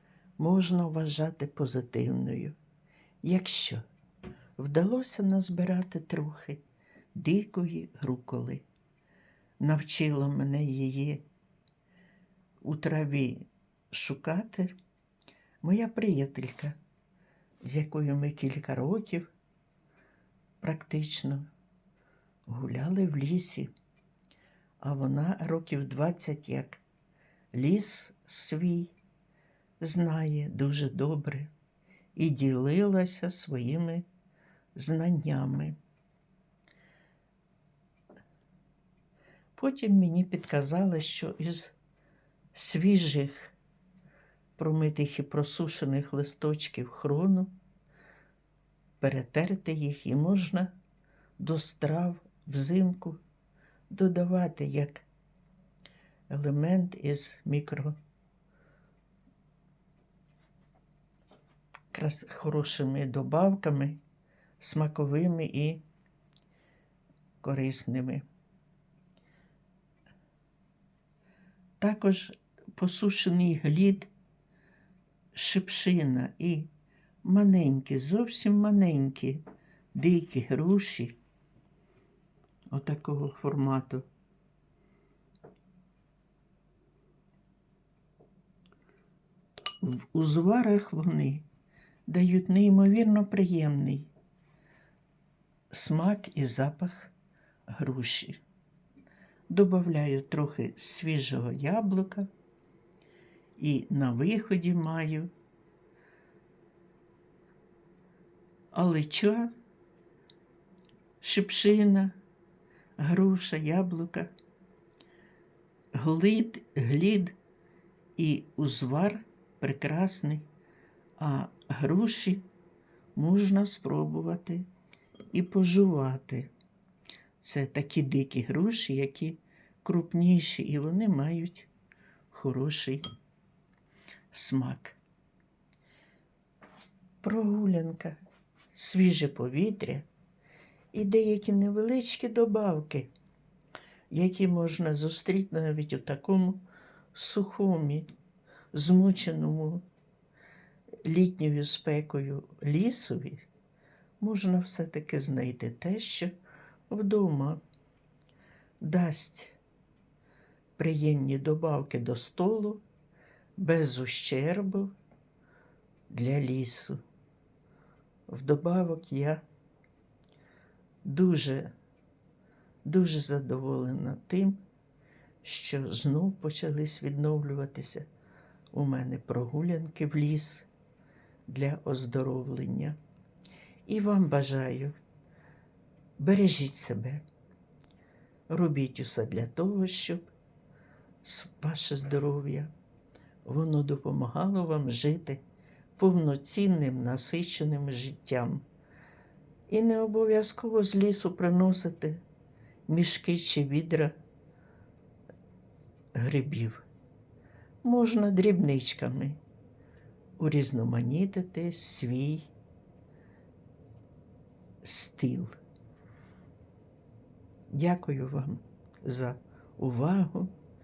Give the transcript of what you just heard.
можна вважати позитивною, якщо вдалося назбирати трохи дикої руколи. Навчила мене її у траві шукати моя приятелька, з якою ми кілька років практично гуляли в лісі, а вона років 20 як ліс свій знає дуже добре і ділилася своїми знаннями. Потім мені підказали, що із свіжих промитих і просушених листочків хрону перетерти їх і можна до страв взимку додавати як елемент із мікро хорошими добавками, смаковими і корисними. Також посушений глід, шипшина і маленькі, зовсім маленькі дикі груші отакого формату. В узварах вони дають неймовірно приємний смак і запах груші. Добавляю трохи свіжого яблука і на виході маю алича, шипшина, груша, яблука, глід, глід і узвар прекрасний, а груші можна спробувати і пожувати. Це такі дикі груші, які крупніші, і вони мають хороший смак. Прогулянка, свіже повітря і деякі невеличкі добавки, які можна зустріти навіть у такому сухому, змученому літньою спекою лісові, можна все-таки знайти те, що вдома дасть приємні добавки до столу без ущербу для лісу. Вдобавок я дуже, дуже задоволена тим, що знов почались відновлюватися у мене прогулянки в ліс для оздоровлення. І вам бажаю, бережіть себе, робіть усе для того, щоб ваше здоров'я воно допомагало вам жити повноцінним, насиченим життям. І не обов'язково з лісу приносити мішки чи відра грибів. Можна дрібничками урізноманітити свій стил. Дякую вам за увагу.